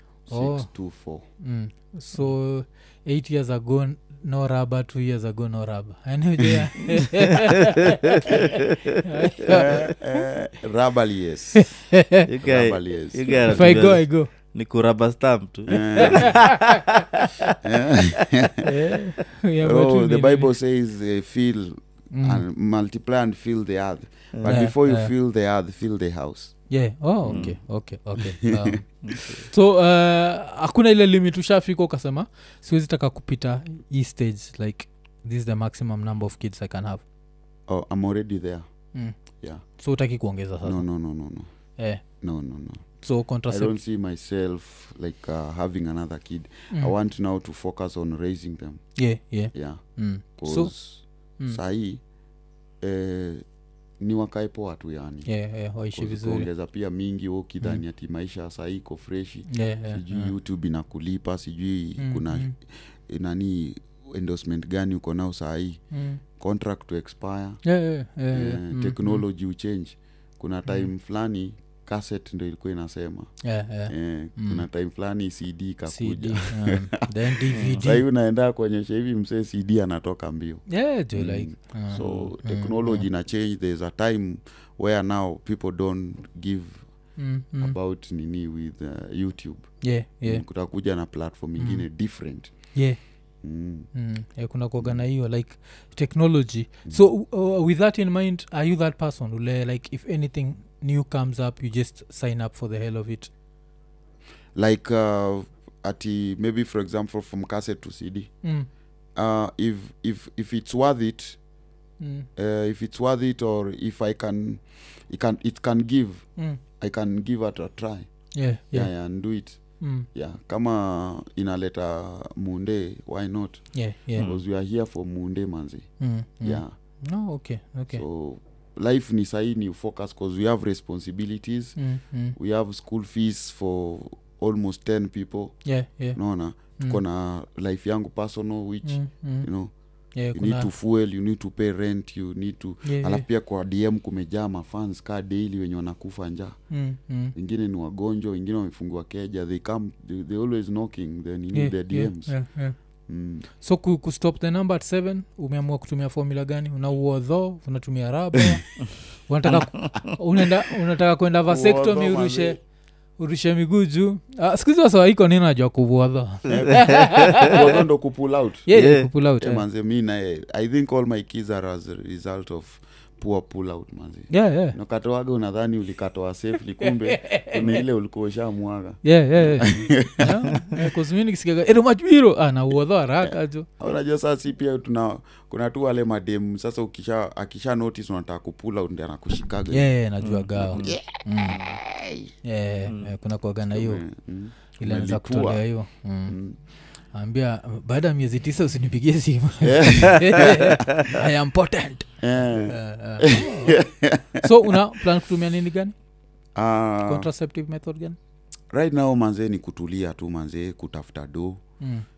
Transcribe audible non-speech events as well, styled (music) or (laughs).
six Oh. two four mm. so eight years ago n- no raba two years ago no (laughs) raba (laughs) anjea (laughs) Eh, eh, rubber, yes. (laughs) You guy- Rubber, yes. you guy if i anatembea- go i go ni kuraba stamp tu (laughs) Eh, (laughs) (laughs) Eh, yeah, but oh, you the need- bible says uh, fill Mm. and multiply and fill the earth but Yeah, before you yeah. fill the earth fill the house yeah oh, Mm. okay okay (laughs) okay um, so uh, hakuna ile limit ushafika ukasema siwezi taka kupita hii stage like this is the maximum number of kids i can have oh, i'm already there mm. Yeah. so utaki kuongeza sasa no no no no no eh, no no no so i contracept- don't see myself like uh, having another kid mm. i want now to focus on raising them yeah, yeah. yeah Mm. So- cause mm. sahii eh, ni wakae poa tu yani yeah, yeah, waishi Cause vizuri kuongeza pia mingi ukidhani mm. ati maisha sahii iko freshi yeah, yeah, sijui yeah. youtube inakulipa sijui Mm, kuna mm. eh, nani endorsement gani uko nao sahii mm. contract to expire yeah, yeah, yeah, eh, yeah. Mm, technology uchange kuna time fulani cassette ndo ilikuwa inasema mm. Yeah, yeah. eh, kuna time fulani cd CD, kakuja (laughs) um, then sahii dvd unaenda kuonyesha hivi msee cd anatoka mbio yeah, jo, Mm. like, um, so technology ina change there's a time where now people don't give mm, mm. about nini with uh, youtube yeah, yeah, Mm. Mm, kutakuja na platform ingine different yeah. mm. Mm. Yeah, kuna kuaga na hiyo like technology so Mm. uh, with that in mind are you that person ule like if anything new comes up you just sign up for the hell of it like uh, ati maybe for example from cassette to cd mm. uh, if, if, if it's worth it Mm. uh, if it's worth it or if i can it can, it can give Mm. i can give it a try yeah. Yeah, yeah. Yeah, yeah, and do it Mm. yeah kama inaleta munde why not yeah, yeah. because we are here for munde manzi Mm. Mm. Mm. yeah no okay okay so life ni sahii ni focus because we have responsibilities mm. Mm. we have school fees for almost 10 people yeah, yeah. unaona tuko na life yangu personal which Mm. Mm. you know Yeah, you need kuna- to fuel you need to pay rent you need to yeah, yeah. alafu pia kwa dm kumejaa mafans kaa daily wenye wanakufa njaa Mm, mm. wengine ni wagonjwa wengine wamefungiwa keja they come they, they always knocking then you Yeah, need the yeah, dms yeah, yeah. Mm. so ku, kustop the number at seven umeamua kutumia formula gani unauodho unatumia raba unataka, ku- unaenda, unataka kwenda vasektomi Uodho, urushe urushe miguu juu ah, sikuhizi wasawaiko nini najua kuvuodho (laughs) manze. Uodho ndo kupull out Yeah. kupula Eh, manze mi naye i think all my kids are as a result of poor pull out manze nakatoaga unadhani ulikatoa safely (laughs) kumbe kuna ile ulikuwa ushamwaga "Eh, kuzminikisikagaeromachbiro nauodho haraka jo unajua saa si pia tuna kuna tu wale mademu sasa ukisha akisha notice unataka kupula ndi anakushikaga yeah, najua gao Mm. Yeah, eh, kuna kuagana hiyo Mm, mm. ile anaweza Unalipua. kutolea hiyo mm. Mm. ambia baada ya miezi tisa usinipigie simu (laughs) I am potent. Uh, Eh, so una plan kutumia nini gani ah, contraceptive method gani right now manzee ni kutulia tu manzee kutafuta do mm.